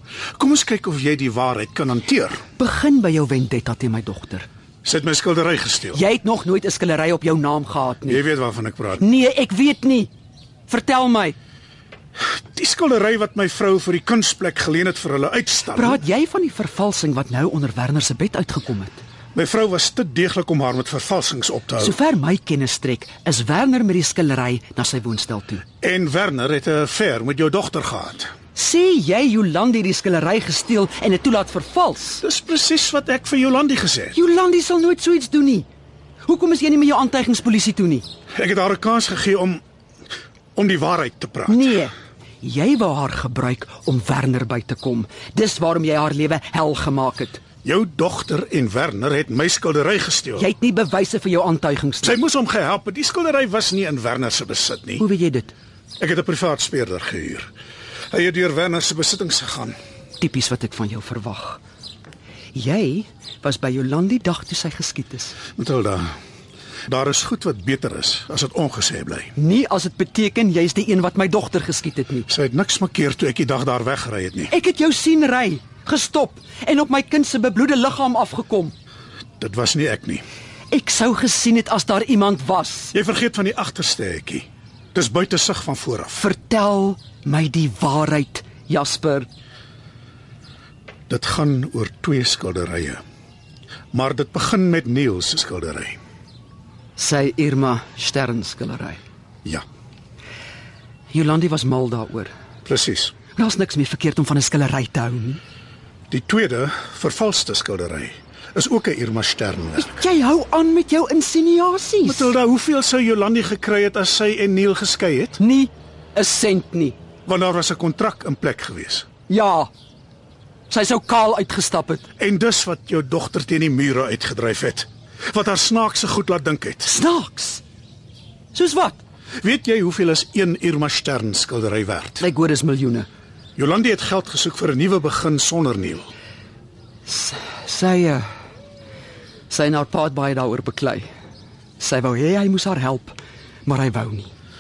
Kom ons kyk of jy die waarheid kan hanteer. Begin by jou vendetta teen my dogter. Sit my skildery gesteel. Jy het nog nooit 'n skillery op jou naam gehad nie. Jy weet waarvan ek praat. Nee, ek weet nie. Vertel my, Die skildery wat my vrou vir die kunsplek geleen het vir hulle uitstal. praat jy van die vervalsing wat nou onder Werner se bed uitgekom het? My vrou was te deeglik om haar met vervalsings op te hou. Sover my kennis strek, is Werner met die skillery na sy woonstel toe. En Werner het 'n affair met jou dogter gehad. Sê jy Jolandi het die skillery gesteel en dit toelaat vervals? Dis presies wat ek vir Jolandi gesê het. Jolandi sal nooit so iets doen nie. Hoekom is jy nie met jou aantuigingspolisie toe nie? Ek het haar 'n kans gegee om om die waarheid te praat. Nee. Jy wou haar gebruik om Werner by te kom. Dis waarom jy haar lewe hel gemaak het. Jou dogter en Werner het my skildery gesteel. Jy het nie bewyse vir jou aantuigings Sy nie. moes hom gehelp het. Die skildery was nie in Werner se besit nie. Hoe weet jy dit? Ek het 'n privaat speurder gehuur. Hy het deur Werner se besittings gegaan. Tipies wat ek van jou verwag. Jy was by Jolandi dag toe sy geskiet is. Matilda, daar is goed wat beter is as dit ongesê bly. Nie as dit beteken jy's die een wat my dogter geskiet het nie. Sy het niks makkeer toe ek die dag daar weggery het nie. Ek het jou sien ry, gestop en op my kind se bebloede liggaam afgekom. Dit was nie ek nie. Ek sou gesien het as daar iemand was. Jy vergeet van die agterste hekkie. Dis buite sig van vooraf. Vertel my die waarheid, Jasper. Dit gaan oor twee skilderye. Maar dit begin met Neil se skildery. Sy Irma Sternskillery. Ja, Jolandi was mal daaroor. presies. Daar's niks meer verkeerd om van 'n skillery te hou nie. Die tweede, vervalste skildery, is ook 'n Irma Sternwerk. Jy hou aan met jou insinuasies. Matilda, hoeveel sou Jolandi gekry het as sy en Neil geskei het? nie 'n sent nie. Want daar was 'n kontrak in plek gewees. Ja. Sy sou kaal uitgestap het. En dis wat jou dogter teen die mure uitgedryf het, wat haar snaakse goed laat dink het. Snaaks. Soos wat? Weet jy hoeveel is een Irma Stern skildery werd? Lyk hoor is miljoene. Jolandi het geld gesoek vir 'n nuwe begin sonder Neil. Sy eh, sy en haar pa het baie daaroor beklei. Sy wou hê hy moes haar help, maar hy wou nie.